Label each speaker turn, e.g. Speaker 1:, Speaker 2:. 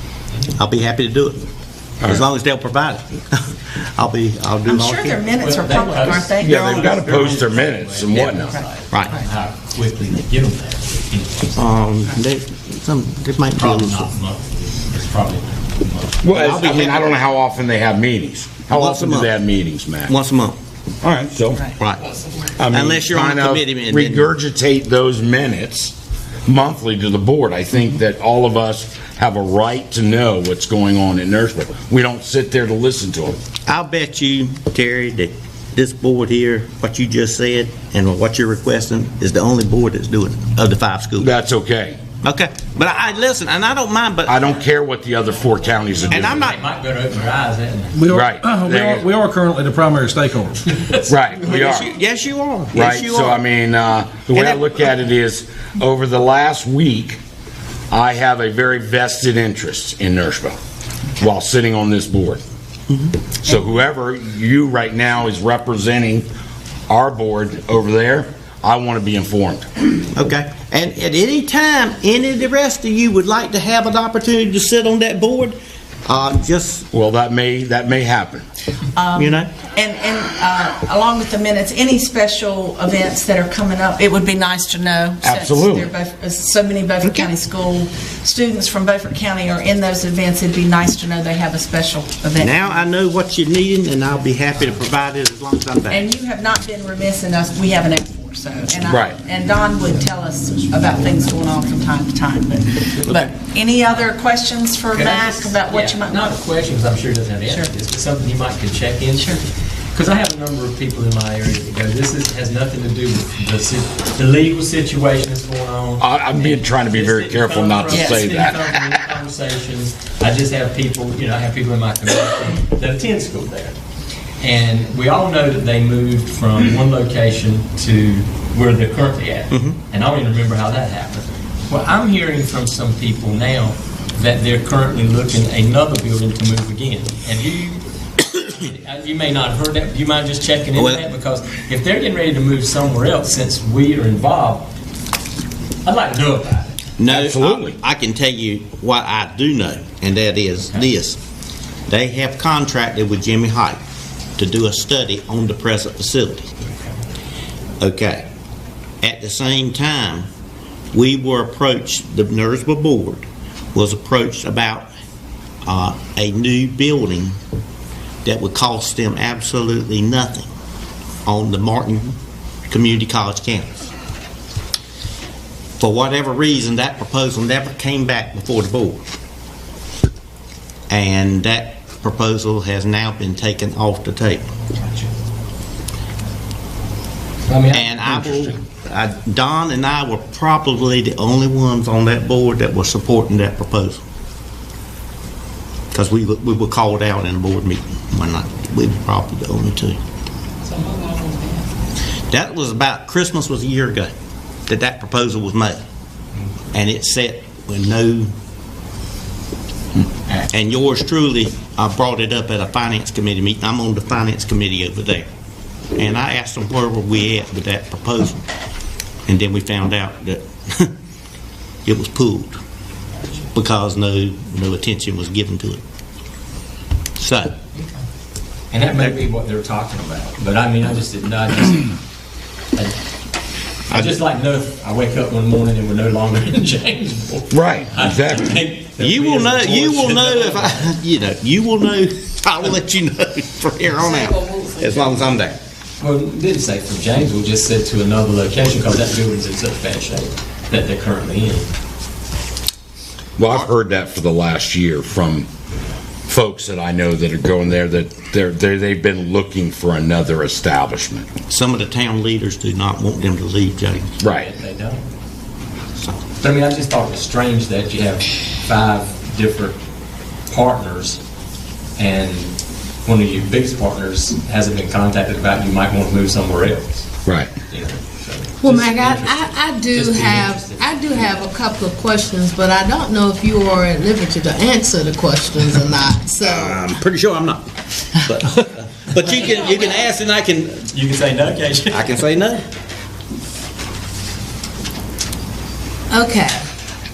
Speaker 1: I'll be happy to do it, as long as they'll provide it. I'll be, I'll do it
Speaker 2: I'm
Speaker 1: all.
Speaker 2: sure their minutes are public, aren't they?
Speaker 3: Yeah, they've got to post their minutes and whatnot.
Speaker 1: Right.
Speaker 4: How quickly they get them there.
Speaker 1: Um, they, some, they might be a
Speaker 4: Probably
Speaker 1: little.
Speaker 4: not monthly, it's probably monthly.
Speaker 3: Well, I mean, I don't know how often they have meetings. How
Speaker 1: Once a
Speaker 3: often do they
Speaker 1: month.
Speaker 3: have meetings, Matt?
Speaker 1: Once a month,
Speaker 3: All right, so.
Speaker 1: right.
Speaker 3: I mean,
Speaker 1: Unless you're on a
Speaker 3: kind of
Speaker 1: committee and then-
Speaker 3: Regurgitate those minutes monthly to the board. I think that all of us have a right to know what's going on in Nurseville. We don't sit there to listen to them.
Speaker 1: I'll bet you, Terry, that this board here, what you just said, and what you're requesting, is the only board that's doing it, of the five schools.
Speaker 3: That's okay.
Speaker 1: Okay, but I, I- listen, and I don't mind, but,
Speaker 3: I don't care what the other four counties are doing.
Speaker 1: and I'm
Speaker 4: They
Speaker 1: not,
Speaker 4: might better open their eyes, hadn't they?
Speaker 5: We are, uh-huh,
Speaker 3: Right.
Speaker 5: we are, we are currently the primary stakeholder.
Speaker 3: Right, we are.
Speaker 1: yes, you- yes, you are,
Speaker 3: Right,
Speaker 1: yes, you
Speaker 3: so I
Speaker 1: are.
Speaker 3: mean, uh, the way
Speaker 1: And
Speaker 3: I
Speaker 1: that-
Speaker 3: look at it is, over the last week, I have a very vested interest in Nourishville while sitting on this board.
Speaker 1: Mm-hmm.
Speaker 3: So whoever you right now is representing our board over there, I want to be informed.
Speaker 1: Okay, and at any time, any of the rest of you would like to have an opportunity to sit on that board, uh, just,
Speaker 3: Well, that may, that may happen.
Speaker 1: you know?
Speaker 2: And, and uh, along with the minutes, any special events that are coming up, it would be nice to know. since
Speaker 3: Absolutely.
Speaker 2: there are Beauf- So many Beaufort
Speaker 1: Okay.
Speaker 2: County school, students from Beaufort County are in those events, it'd be nice to know they have a special event.
Speaker 1: Now I know what you're needing, and I'll be happy to provide it as long as I'm back.
Speaker 2: And you have not been remiss in us, we haven't asked for, so. and I-
Speaker 3: Right.
Speaker 2: And Don would tell us about things going on from time to time, but, but any other questions for
Speaker 4: Can I
Speaker 2: Mac
Speaker 4: just-
Speaker 2: about what
Speaker 4: yeah,
Speaker 2: you might?
Speaker 4: Not a question, because I'm sure he doesn't have
Speaker 2: Sure.
Speaker 4: answers, but something you might could check in. Sure. Because I have a number of people in my area that go, this is, has nothing to do with the, si- the legal situation that's going on.
Speaker 3: I- I'm being- trying to be
Speaker 4: This
Speaker 3: very
Speaker 4: didn't
Speaker 3: careful
Speaker 4: come
Speaker 3: not to
Speaker 4: from-
Speaker 3: say
Speaker 4: this
Speaker 3: that.
Speaker 4: didn't come from Conversations, I just have people, you know, I have people in my community that attend school there. And we all know that they moved from one location to where they're currently at. And I don't even remember how that happened. Well, I'm hearing from some people now that they're currently looking at another building to move again. Have you, uh, you may not have heard that, do you mind just checking into
Speaker 1: Well-
Speaker 4: that? Because if they're getting ready to move somewhere else, since we are involved, I'd like to know about it.
Speaker 1: No,
Speaker 3: Absolutely.
Speaker 1: I I can tell you what I do know, and that is this. They have contracted with Jimmy Hike to do a study on the present facility. Okay. At the same time, we were approached, the Nursba Board was approached about uh, a new building that would cost them absolutely nothing on the Martin Community College campus. For whatever reason, that proposal never came back before the board. And that proposal has now been taken off the table.
Speaker 4: I mean,
Speaker 1: And I will, I- Don and I were probably the only ones on that board that were supporting that proposal. Because we were, we were called out in a board meeting one night. We were probably the only two. That was about, Christmas was a year ago that that proposal was made. And it set with no, and yours truly, I brought it up at a finance committee meeting. I'm on the finance committee over there. And I asked them where were we at with that proposal? And then we found out that it was pulled because no, no attention was given to it. So,
Speaker 4: And that may be what they're talking about, but I mean, I just didn't, know, I just, I- I'd just like to know if I wake up one morning and we're no longer in James.
Speaker 3: Right,
Speaker 4: I
Speaker 3: exactly.
Speaker 4: think that
Speaker 1: you
Speaker 4: we
Speaker 1: will know,
Speaker 4: as a board
Speaker 1: you will
Speaker 4: should
Speaker 1: know if I, you know, you will know, I will let you know from here on out, as long as I'm there.
Speaker 4: Well, it didn't say from James, we just said to another location, because that building's in such bad shape that they're currently in.
Speaker 3: Well, I've heard that for the last year from folks that I know that are going there, that they're, they're- they've been looking for another establishment.
Speaker 1: Some of the town leaders do not want them to leave, James.
Speaker 3: Right.
Speaker 4: They don't. But I mean, I just thought it was strange that you have five different partners, and one of your biggest partners hasn't been contacted about you might want to move somewhere else.
Speaker 3: Right.
Speaker 4: you know, so
Speaker 6: Well,
Speaker 4: just
Speaker 6: Mac, I-
Speaker 4: interesting.
Speaker 6: I, I do
Speaker 4: Just being
Speaker 6: have,
Speaker 4: interested.
Speaker 6: I do have a couple of questions, but I don't know if you are at liberty to answer the questions or not, so.
Speaker 1: I'm pretty sure I'm not. But, uh, but you can, you can ask and I can,
Speaker 4: You can say no, Keisha.
Speaker 1: I can say no.
Speaker 6: Okay.